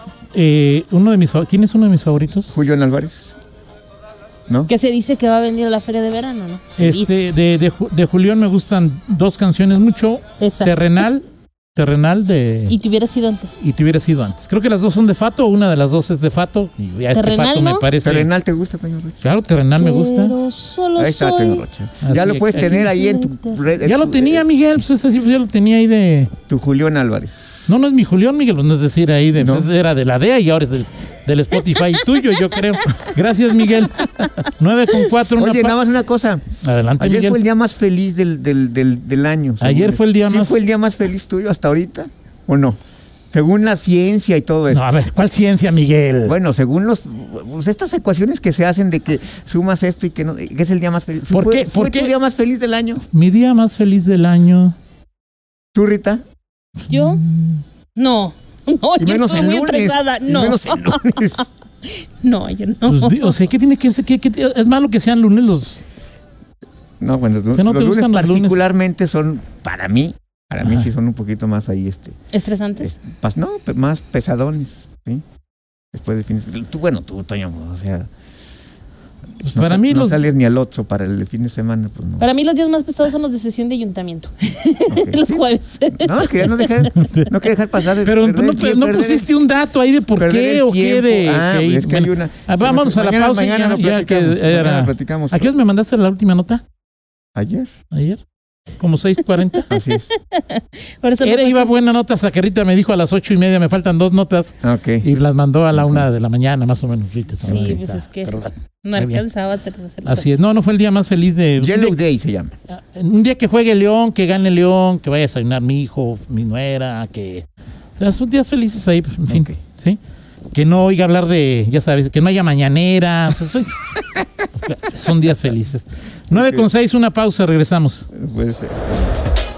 Eh, uno de mis, fa- ¿Quién es uno de mis favoritos? Julián Álvarez. ¿No? Que se dice que va a venir a la feria de verano, ¿no? Se dice. Este, de, de, Ju- de Julián me gustan dos canciones mucho. Esa. Terrenal, Terrenal de... Y te hubiera sido antes. Y te hubiera sido antes. Creo que las dos son de Fato, una de las dos es de Fato. Y ya este Terrenal, Fato me ¿no? parece... Terrenal te gusta, señor Rocha. Claro, Terrenal me gusta. Pero solo Ahí está, señor soy. Rocha. Así Ya lo es. puedes tener ahí en tu... red- en Ya lo tu- tenía, Miguel, pues ese sí, pues, ya lo tenía ahí de... Tu Julián Álvarez. No, no es mi Julián Miguel, no es decir ahí, de, No. pues, era de la DEA y ahora es del, del Spotify tuyo, yo creo. Gracias, Miguel. 9 con 4. una Oye, pa- nada más una cosa. Adelante, Ayer Miguel. fue el día más feliz del, del, del, del año. según Ayer él. fue el día ¿Sí más- fue el día más feliz tuyo hasta ahorita? ¿O no? Según la ciencia y todo eso. No, a ver, ¿cuál ciencia, Miguel? Bueno, según los pues, estas ecuaciones que se hacen de que sumas esto y que no, que es el día más feliz. ¿Por ¿Fue, qué? fue ¿Por tu qué? día más feliz del año? Mi día más feliz del año. ¿Tú, Rita? Yo. No. No, Y yo menos estoy el muy lunes. estresada. y No. menos el lunes. No, yo no. Pues, di- o sea, ¿qué tiene que ser? ¿Qué- qué- es malo que sean lunes los. No, bueno, sea, ¿no te los lunes gustan los lunes? particularmente son, para mí, para mí Ajá. sí son un poquito más ahí, este, ¿Estresantes? es- pas- no, pe- más pesadones, ¿sí? Después de fines, tú, bueno, tú, Toño, o sea, Pues no para sa- mí no los, sales ni al otro para el fin de semana, pues no. Para mí los días más pesados son los de sesión de ayuntamiento, ok. los jueves. No, es que ya no dejar, no quiero dejar pasar. de Pero perder no, el tiempo, no perder el- pusiste un dato ahí de por perder qué el o qué tiempo. de. Ah, que- pues es que hay una- Ah, vámonos a la Mañana- pausa. y mañana ya- lo ya que platicamos, era- mañana lo platicamos, ¿A qué hora me mandaste la última nota? Ayer, ¿Ayer? ¿Como 6.40? así es. Por eso Era, no- iba buena nota hasta que Rita me dijo a las ocho y media, me faltan dos notas. Ah, Ok. Y las mandó a la una de la mañana, más o menos, Rita. Sí, Ahí pues está. es que Pero- no Muy bien. alcanzaba a tercer- Así es. No, no fue el día más feliz de. Yellow un, día, Day se llama. un día que juegue León, que gane León, que vaya a desayunar mi hijo, mi nuera, que. O sea, son días felices ahí, en fin. Ok. ¿Sí? Que no oiga hablar de, ya sabes, que no haya mañanera. o sea, son- son días felices. 9 con 6, una pausa, regresamos. Puede ser.